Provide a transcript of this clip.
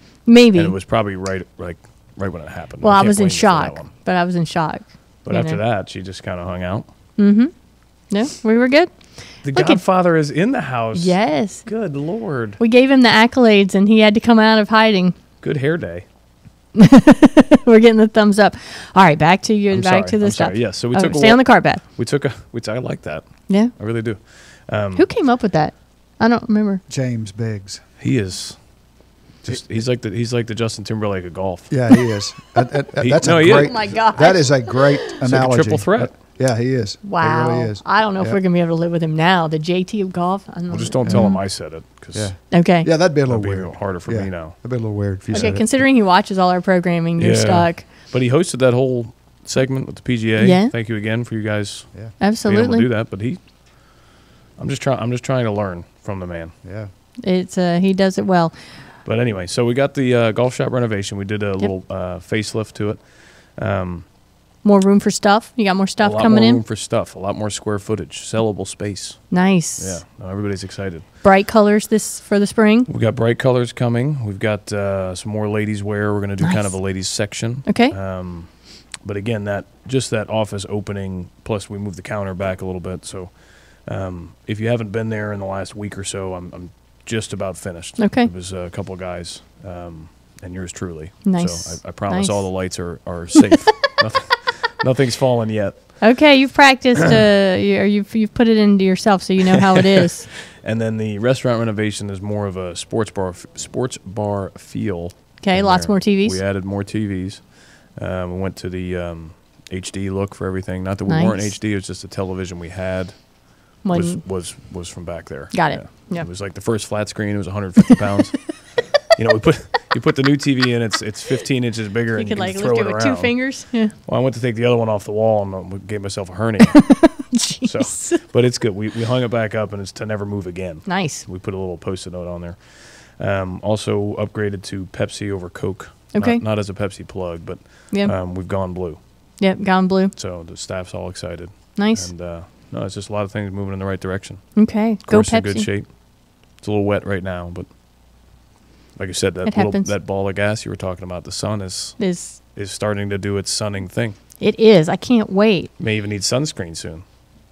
Maybe. and it was probably right, like right when it happened. well, I, can't was in blame you for that shock, but I was in shock. But after know. that, she just kind of hung out. Mm-hmm. No, we were good. The Look at- Godfather is in the house. Yes. Good lord. We gave him the accolades, and he had to come out of hiding. Good hair day. We're getting the thumbs up. All right, back to your I'm back sorry, to the I'm stuff. sorry. Yes, so we Oh, took a stay on the cart path. We took a. Which I like that. Yeah. I really do. Um, Who came up with that? I don't remember. James Biggs. He is. Just he's like the he's like the Justin Timberlake of golf. Yeah, he is. Uh, uh, uh, He- that's no, a he is. great. Oh my gosh. That is a great like a analogy. triple threat. Yeah, he is. Wow. He really is. I don't know if Yeah. we're gonna be able to live with him now. The JT of golf. I don't Well, know. just don't tell him I said it because Yeah. Okay. Yeah, that'd be a it'll little be weird. harder for yeah. me now. That'd be a little weird if you Okay. said it. Considering he watches all our programming, you're Yeah. stuck. But he hosted that whole segment with the PGA. Yeah. Thank you again for you guys Yeah, being able Absolutely. to do that. But he, I'm just trying. I'm just trying to learn from the man. yeah. It's uh, he does it well. But anyway, so we got the uh, golf shop renovation. We did a little uh, facelift to it. Um, More room for stuff. You got more stuff coming more in. room for stuff. A lot more square footage, sellable space. Nice. Yeah, no, everybody's excited. Bright colors this for the spring. We've got bright colors coming. We've got uh, some more ladies wear. We're going to do kind of a ladies section. Okay. Um, but again, that just that office opening. Plus, we moved the counter back a little bit. So, um, if you haven't been there in the last week or so, I'm, I'm just about finished. Okay. It was a couple of guys, um, and yours truly. Nice. So I, I promise Nice. all the lights are are safe. Nothing, nothing's fallen yet. Okay, you've practiced. Uh, you, or you've you've put it into yourself, so you know how it is. And then the restaurant renovation is more of a sports bar sports bar feel. Okay, lots there. more TVs. We added more TVs. Um, we went to the um, HD look for everything. Not that we weren't HD; it was just the television we had was was was from back there. Got it. Yeah. It was like the first flat screen. It was 150 pounds. you know, we put you put the new TV in. It's it's 15 inches bigger, you and could you like can throw lift it it with around. two fingers. Yeah. Well, I went to take the other one off the wall and um, gave myself a hernia. so, but it's good. We we hung it back up, and it's to never move again. Nice. We put a little post-it note on there. Um, also upgraded to Pepsi over Coke. Not- Okay. Not, as a Pepsi plug, but Yep. um, we've gone blue. Yep. Gone blue. So the staff's all excited. Nice. And uh, no, it's just a lot of things moving in the right direction. Okay. Go Course in Pepsi. good shape. It's a little wet right now, but like I said, that It little happens. that ball of gas you were talking about, the sun is Is is starting to do its sunning thing. it is? I can't wait. May even need sunscreen soon.